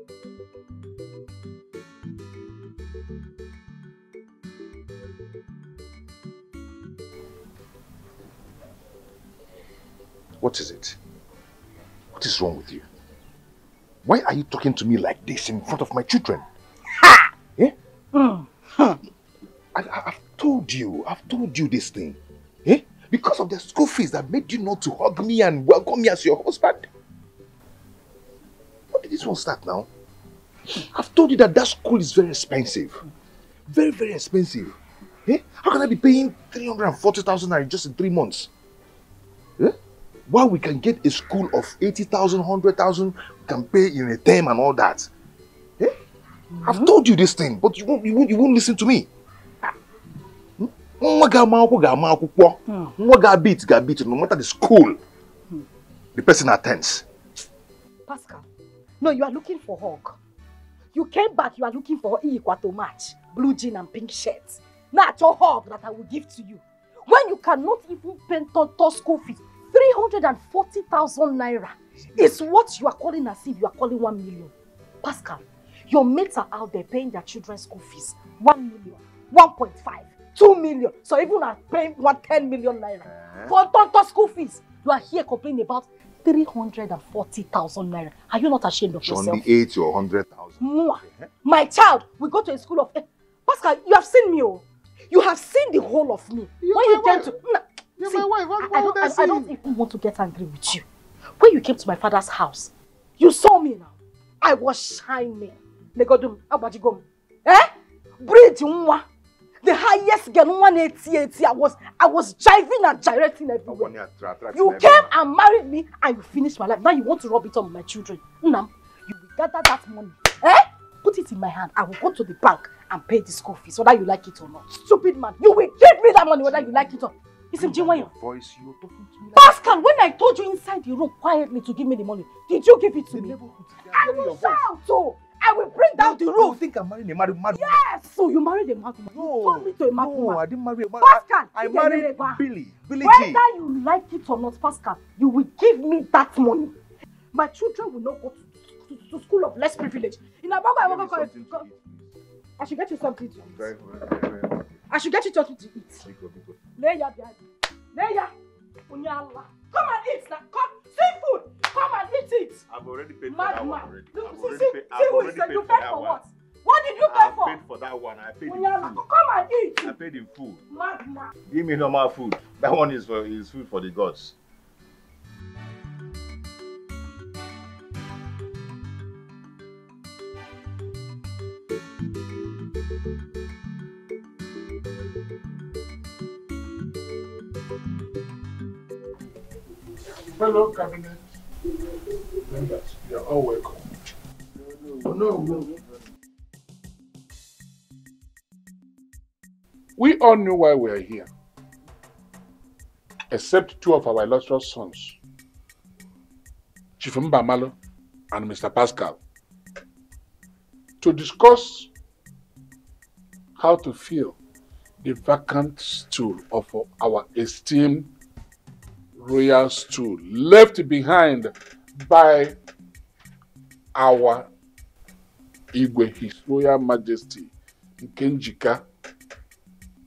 What is it? What is wrong with you? Why are you talking to me like this in front of my children? Eh? I, I, I've told you, I've told you this thing. Eh? Because of the school fees that made you not to hug me and welcome me as your husband. What did this one start now? I've told you that that school is very expensive. Very, very expensive. Eh? How can I be paying 340,000 naira just in three months? Eh? While we can get a school of 80,000, 100,000, we can pay in a term and all that. Eh? I've mm-hmm. told you this thing, but you won't, you won't, you won't listen to me. Hmm? nwa ga-ama akwụkwọ ga-ama akwụkwọ hmm. nwa ga-abịa ga-abịa no matter the school hmm. the person attends Paschal, no, you are looking for hug. You came back, you are looking for equal to match, blue jean and pink shirt. Not your hug that I will give to you. When you cannot even pay Tonto school fees, 340,000 naira is what you are calling as if you are calling 1 million. Paschal, your mates are out there paying their children's school fees 1 million, 1.5, 2 million. So even are paying 110 million naira for Tonto school fees. You are here complaining about 340,000 naira. Are you not ashamed of yourself? the 80 or 100,000 Mwah. My child we go to a school of. Eh, Paschal, you have seen me, oh. You have seen the whole of me. when you came to. Nah, You're see, my wife. What- I, what I, would don't, I I, I don't even want to get angry with you. When you came to my father's house, you saw me now. I was shining. Legodum, Abajigom. Eh? Bridge nwa. The highest girl, 180, I was, I was driving and gyrating everywhere. You came and married me and you finished my life. Now you want to rub it on my children. Nam, you will gather that money. Eh? Put it in my hand. I will go to the bank and pay the school fees, whether you like it or not. Stupid man. You will give me that money whether you like it or not. Listen, Jinwayo. voice you're talking to me like Pascal, when I told you inside the room quietly to give me the money, did you give it to me? I will shout, oh. I will bring down the You roof. think I'm marrying a married mad Yes, so you married a madwoman. You No, told me to a no, madwoman. I didn't marry a man. Pascal, I, I you married Billy. Billy G. Whether you like it or not, Pascal, you will give me that money. My children will not go to, to, to school of less privilege. In Abago, I will go. I should get you something to Very, eat. very, very, very happy. I should get you something to eat. Biko, biko. Leia, Biadi. Leia. Unyala. Come and eat now. Come. Seafood. Come and eat it. I've already paid for Mad that one already. Look, I've see, already see, paid, see I've who is paid you for paid that for what? What did you pay I for? paid for that one. I paid in Unyala. full. Come and eat. I paid in full. Mad man. Give me normal food. That one is for is food for the gods. Fellow cabinet members, you're all welcome. Oh, no, no. We all knew why we are here, except two of our illustrious sons, Chief Mbamalo and Mr. Pascal, to discuss how to fill the vacant stool of our esteemed royal stool left behind by our Igwe, His Royal Majesty Nkenjika